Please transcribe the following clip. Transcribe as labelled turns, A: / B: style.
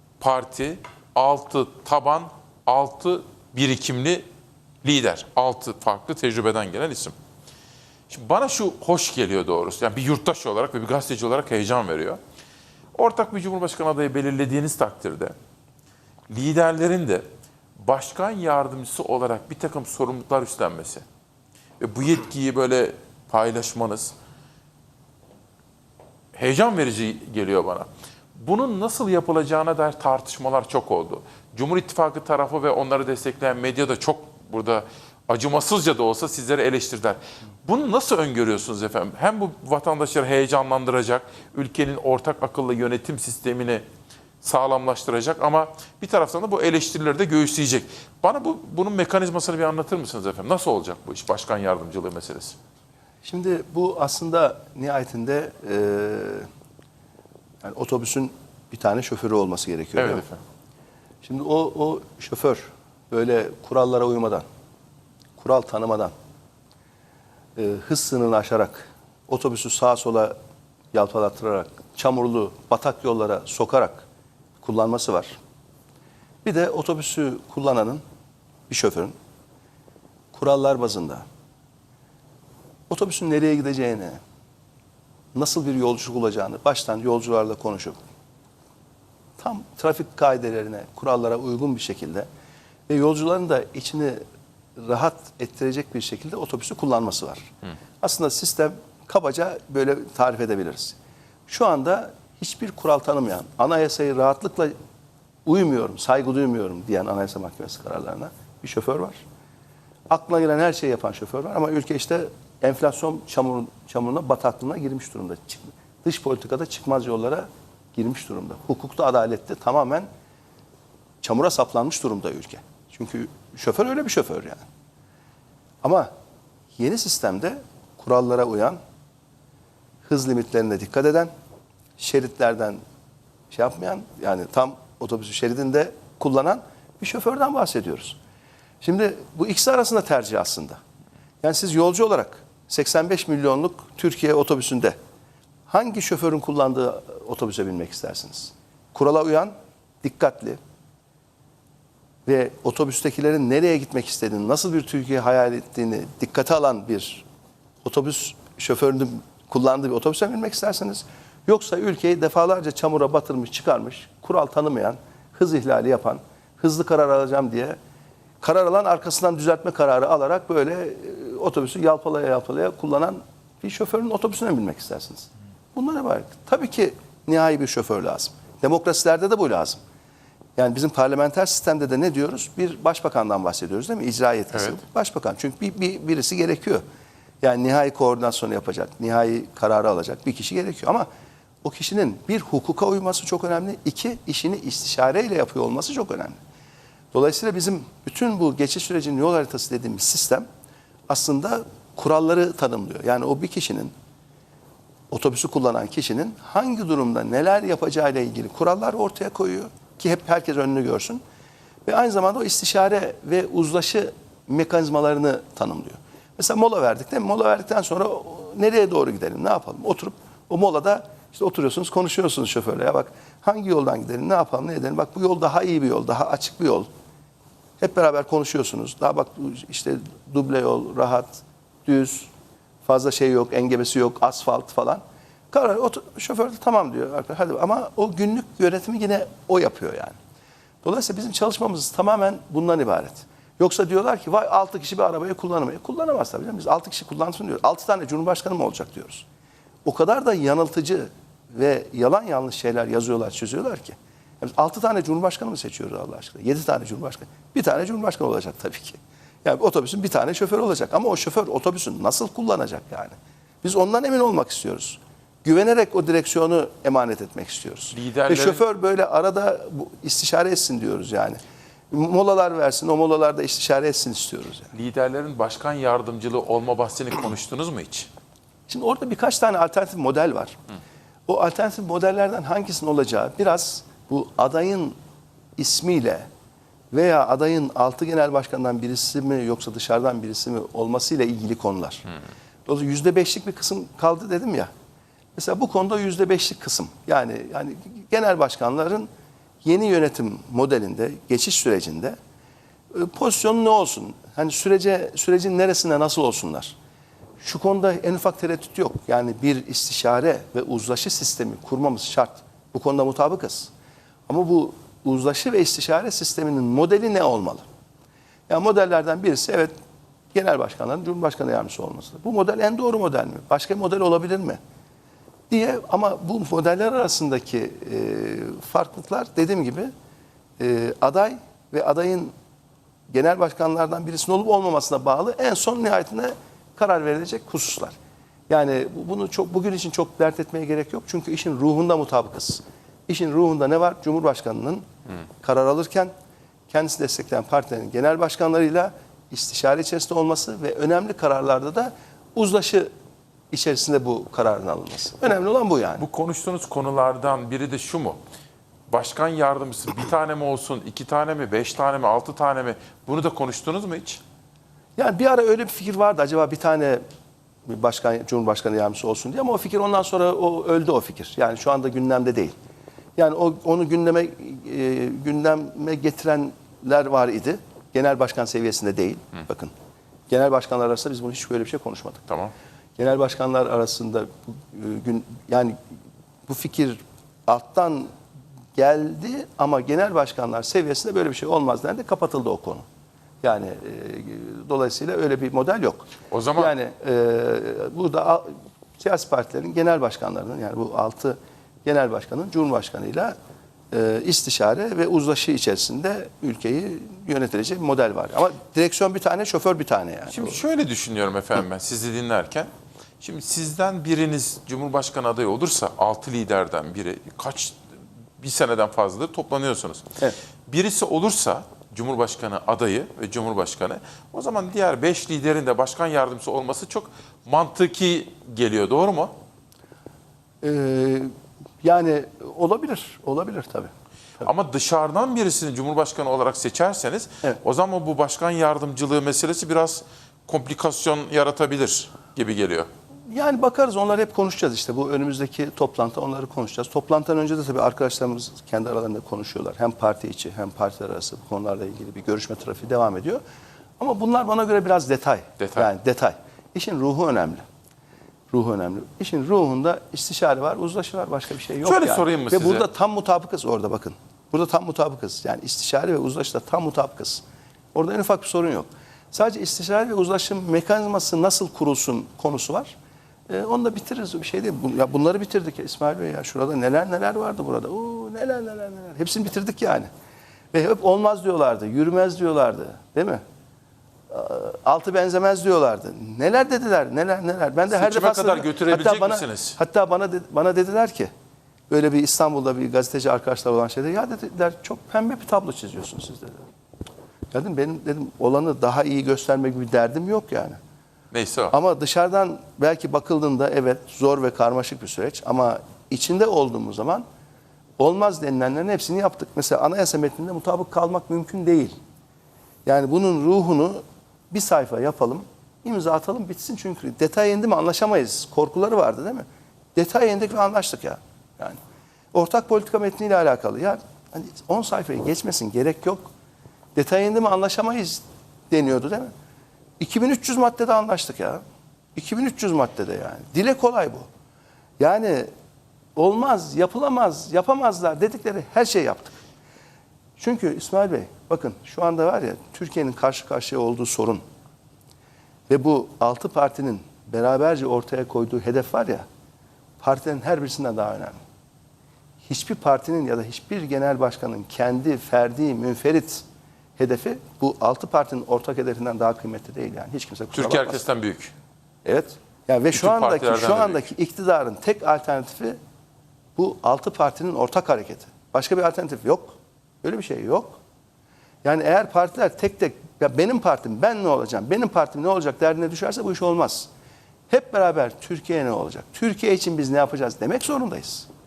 A: parti, 6 taban, 6 birikimli lider. 6 farklı tecrübeden gelen isim. Şimdi bana şu hoş geliyor doğrusu. Yani bir yurttaş olarak ve bir gazeteci olarak heyecan veriyor. Ortak bir cumhurbaşkanı adayı belirlediğiniz takdirde liderlerin de başkan yardımcısı olarak bir takım sorumluluklar üstlenmesi ve bu yetkiyi böyle paylaşmanız heyecan verici geliyor bana. Bunun nasıl yapılacağına dair tartışmalar çok oldu. Cumhur İttifakı tarafı ve onları destekleyen medya da çok burada acımasızca da olsa sizleri eleştirdiler. Bunu nasıl öngörüyorsunuz efendim? Hem bu vatandaşları heyecanlandıracak, ülkenin ortak akıllı yönetim sistemini sağlamlaştıracak ama bir taraftan da bu eleştirileri de göğüsleyecek. Bana bu bunun mekanizmasını bir anlatır mısınız efendim? Nasıl olacak bu iş? Başkan yardımcılığı meselesi.
B: Şimdi bu aslında nihayetinde e, yani otobüsün bir tane şoförü olması gerekiyor.
A: Evet
B: değil mi?
A: efendim.
B: Şimdi o, o şoför böyle kurallara uymadan, kural tanımadan, e, hız sınırını aşarak, otobüsü sağa sola yalpalattırarak, çamurlu, batak yollara sokarak kullanması var. Bir de otobüsü kullananın, bir şoförün kurallar bazında otobüsün nereye gideceğini, nasıl bir yolculuk olacağını baştan yolcularla konuşup tam trafik kaidelerine, kurallara uygun bir şekilde ve yolcuların da içini rahat ettirecek bir şekilde otobüsü kullanması var. Aslında sistem kabaca böyle tarif edebiliriz. Şu anda hiçbir kural tanımayan, anayasayı rahatlıkla uymuyorum, saygı duymuyorum diyen Anayasa Mahkemesi kararlarına bir şoför var. Aklına gelen her şeyi yapan şoför var ama ülke işte enflasyon çamur, çamuruna, bataklığına girmiş durumda. Çık- dış politikada çıkmaz yollara girmiş durumda. Hukukta, adalette tamamen çamura saplanmış durumda ülke. Çünkü şoför öyle bir şoför yani. Ama yeni sistemde kurallara uyan, hız limitlerine dikkat eden, şeritlerden şey yapmayan, yani tam otobüsü şeridinde kullanan bir şoförden bahsediyoruz. Şimdi bu ikisi arasında tercih aslında. Yani siz yolcu olarak 85 milyonluk Türkiye otobüsünde. Hangi şoförün kullandığı otobüse binmek istersiniz? Kurala uyan, dikkatli. Ve otobüstekilerin nereye gitmek istediğini, nasıl bir Türkiye hayal ettiğini dikkate alan bir otobüs şoförünün kullandığı bir otobüse binmek isterseniz yoksa ülkeyi defalarca çamura batırmış, çıkarmış, kural tanımayan, hız ihlali yapan, hızlı karar alacağım diye karar alan arkasından düzeltme kararı alarak böyle e, otobüsü yalpalaya yalpalaya kullanan bir şoförün otobüsüne binmek istersiniz. Bunlar ibaret. Tabii ki nihai bir şoför lazım. Demokrasilerde de bu lazım. Yani bizim parlamenter sistemde de ne diyoruz? Bir başbakandan bahsediyoruz değil mi? İcra yetkisi.
A: Evet.
B: Başbakan. Çünkü bir, bir, birisi gerekiyor. Yani nihai koordinasyonu yapacak, nihai kararı alacak bir kişi gerekiyor. Ama o kişinin bir hukuka uyması çok önemli. İki, işini istişareyle yapıyor olması çok önemli. Dolayısıyla bizim bütün bu geçiş sürecinin yol haritası dediğimiz sistem aslında kuralları tanımlıyor. Yani o bir kişinin otobüsü kullanan kişinin hangi durumda neler yapacağıyla ilgili kurallar ortaya koyuyor ki hep herkes önünü görsün. Ve aynı zamanda o istişare ve uzlaşı mekanizmalarını tanımlıyor. Mesela mola verdik değil mi? Mola verdikten sonra nereye doğru gidelim, ne yapalım? Oturup o molada işte oturuyorsunuz, konuşuyorsunuz şoförle. Ya bak hangi yoldan gidelim, ne yapalım, ne edelim? Bak bu yol daha iyi bir yol, daha açık bir yol. Hep beraber konuşuyorsunuz. Daha bak işte duble yol, rahat, düz, fazla şey yok, engebesi yok, asfalt falan. Karar, otur, şoför de tamam diyor. Hadi ama o günlük yönetimi yine o yapıyor yani. Dolayısıyla bizim çalışmamız tamamen bundan ibaret. Yoksa diyorlar ki vay 6 kişi bir arabayı kullanamıyor. Kullanamaz tabii. canım. Biz 6 kişi kullansın diyoruz. 6 tane cumhurbaşkanı mı olacak diyoruz. O kadar da yanıltıcı ve yalan yanlış şeyler yazıyorlar, çözüyorlar ki. Yani biz 6 tane cumhurbaşkanı mı seçiyoruz Allah aşkına? 7 tane cumhurbaşkanı. Bir tane cumhurbaşkanı olacak tabii ki. Yani otobüsün bir tane şoför olacak. Ama o şoför otobüsün nasıl kullanacak yani? Biz ondan emin olmak istiyoruz. Güvenerek o direksiyonu emanet etmek istiyoruz.
A: Liderlerin-
B: Ve şoför böyle arada istişare etsin diyoruz yani. Molalar versin, o molalarda istişare etsin istiyoruz yani.
A: Liderlerin başkan yardımcılığı olma bahsini konuştunuz mu hiç?
B: Şimdi orada birkaç tane alternatif model var. O alternatif modellerden hangisinin olacağı biraz bu adayın ismiyle veya adayın altı genel başkandan birisi mi yoksa dışarıdan birisi mi olmasıyla ilgili konular. Dolayısıyla yüzde beşlik bir kısım kaldı dedim ya. Mesela bu konuda yüzde beşlik kısım. Yani yani genel başkanların yeni yönetim modelinde, geçiş sürecinde e, pozisyonu ne olsun? Hani sürece sürecin neresinde nasıl olsunlar? Şu konuda en ufak tereddüt yok. Yani bir istişare ve uzlaşı sistemi kurmamız şart. Bu konuda mutabıkız. Ama bu uzlaşı ve istişare sisteminin modeli ne olmalı? Ya modellerden birisi evet genel başkanların cumhurbaşkanı yardımcısı olması. Bu model en doğru model mi? Başka model olabilir mi? diye ama bu modeller arasındaki e, farklılıklar dediğim gibi e, aday ve adayın genel başkanlardan birisinin olup olmamasına bağlı en son nihayetinde karar verilecek hususlar. Yani bu- bunu çok bugün için çok dert etmeye gerek yok. Çünkü işin ruhunda mutabıkız. İşin ruhunda ne var? Cumhurbaşkanının karar alırken kendisi destekleyen partilerin genel başkanlarıyla istişare içerisinde olması ve önemli kararlarda da uzlaşı içerisinde bu kararın alınması. Önemli olan bu yani.
A: Bu konuştuğunuz konulardan biri de şu mu? Başkan yardımcısı bir tane mi olsun, iki tane mi, beş tane mi, altı tane mi? Bunu da konuştunuz mu hiç?
B: Yani bir ara öyle bir fikir vardı. Acaba bir tane başkan, Cumhurbaşkanı yardımcısı olsun diye ama o fikir ondan sonra o öldü o fikir. Yani şu anda gündemde değil. Yani o onu gündeme e, gündeme getirenler var idi. Genel başkan seviyesinde değil. Bakın. Genel başkanlar arasında biz bunu hiç böyle bir şey konuşmadık.
A: Tamam.
B: Genel başkanlar arasında bu, e, gün yani bu fikir alttan geldi ama genel başkanlar seviyesinde böyle bir şey olmaz dendi. Kapatıldı o konu. Yani e, dolayısıyla öyle bir model yok.
A: O zaman-
B: yani e, burada siyasi partilerin genel başkanlarının yani bu altı genel başkanın cumhurbaşkanıyla e, istişare ve uzlaşı içerisinde ülkeyi yönetilecek bir model var. Ama direksiyon bir tane, şoför bir tane yani.
A: Şimdi şöyle düşünüyorum efendim ben sizi dinlerken. Şimdi sizden biriniz Cumhurbaşkanı adayı olursa altı liderden biri kaç bir seneden fazladır toplanıyorsunuz.
B: Evet.
A: Birisi olursa Cumhurbaşkanı adayı ve Cumhurbaşkanı o zaman diğer beş liderin de başkan yardımcısı olması çok mantıki geliyor doğru mu?
B: Ee, yani olabilir, olabilir tabii.
A: Ama dışarıdan birisini Cumhurbaşkanı olarak seçerseniz
B: Evet.
A: o zaman bu başkan yardımcılığı meselesi biraz komplikasyon yaratabilir gibi geliyor.
B: Yani bakarız onları hep konuşacağız işte bu önümüzdeki toplantı onları konuşacağız. Toplantıdan önce de tabii arkadaşlarımız kendi aralarında konuşuyorlar. Hem parti içi hem partiler arası bu konularla ilgili bir görüşme trafiği devam ediyor. Ama bunlar bana göre biraz detay.
A: Detay.
B: Yani detay. İşin ruhu önemli. Ruhu önemli. İşin ruhunda istişare var, uzlaşı var. Başka bir şey yok
A: Şöyle
B: yani.
A: sorayım mı
B: ve
A: size?
B: burada tam mutabıkız orada bakın. Burada tam mutabıkız. Yani istişare ve uzlaşıda tam mutabıkız. Orada en ufak bir sorun yok. Sadece istişare ve uzlaşım mekanizması nasıl kurulsun konusu var. Ee, onu da bitiririz bir şey değil. Ya bunları bitirdik ya İsmail Bey ya. Şurada neler neler vardı burada. Oo, neler neler neler. Hepsini bitirdik yani. Ve hep olmaz diyorlardı, yürümez diyorlardı. Değil mi? Altı benzemez diyorlardı. Neler dediler, neler neler. Ben de her
A: Seçime
B: defasında
A: kadar götürebilecek
B: hatta bana,
A: misiniz?
B: Hatta bana de- bana dediler ki böyle bir İstanbul'da bir gazeteci arkadaşlar olan şeyde ya dediler çok pembe bir tablo çiziyorsunuz siz dediler. Dedim benim dedim olanı daha iyi göstermek gibi derdim yok yani.
A: Neyse o.
B: Ama dışarıdan belki bakıldığında evet zor ve karmaşık bir süreç ama içinde olduğumuz zaman olmaz denilenlerin hepsini yaptık. Mesela anayasa metninde mutabık kalmak mümkün değil. Yani bunun ruhunu bir sayfa yapalım, imza atalım bitsin çünkü detay indi mi anlaşamayız. Korkuları vardı değil mi? Detay indik ve anlaştık ya. Yani ortak politika metniyle alakalı. Ya hani 10 sayfayı geçmesin gerek yok. Detay indi mi anlaşamayız deniyordu değil mi? 2300 maddede anlaştık ya. 2300 maddede yani. Dile kolay bu. Yani olmaz, yapılamaz, yapamazlar dedikleri her şeyi yaptık. Çünkü İsmail Bey bakın şu anda var ya Türkiye'nin karşı karşıya olduğu sorun ve bu altı partinin beraberce ortaya koyduğu hedef var ya partilerin her birisinden daha önemli. Hiçbir partinin ya da hiçbir genel başkanın kendi ferdi, münferit hedefi bu altı partinin ortak hedefinden daha kıymetli değil yani. Hiç kimse kusura
A: Türkiye
B: bakmasın.
A: herkesten büyük.
B: Evet. Yani ve şu
A: Bütün
B: andaki
A: partilerden
B: şu andaki iktidarın tek alternatifi bu altı partinin ortak hareketi. Başka bir alternatif yok. Öyle bir şey yok. Yani eğer partiler tek tek ya benim partim ben ne olacağım? Benim partim ne olacak derdine düşerse bu iş olmaz. Hep beraber Türkiye ne olacak? Türkiye için biz ne yapacağız demek zorundayız.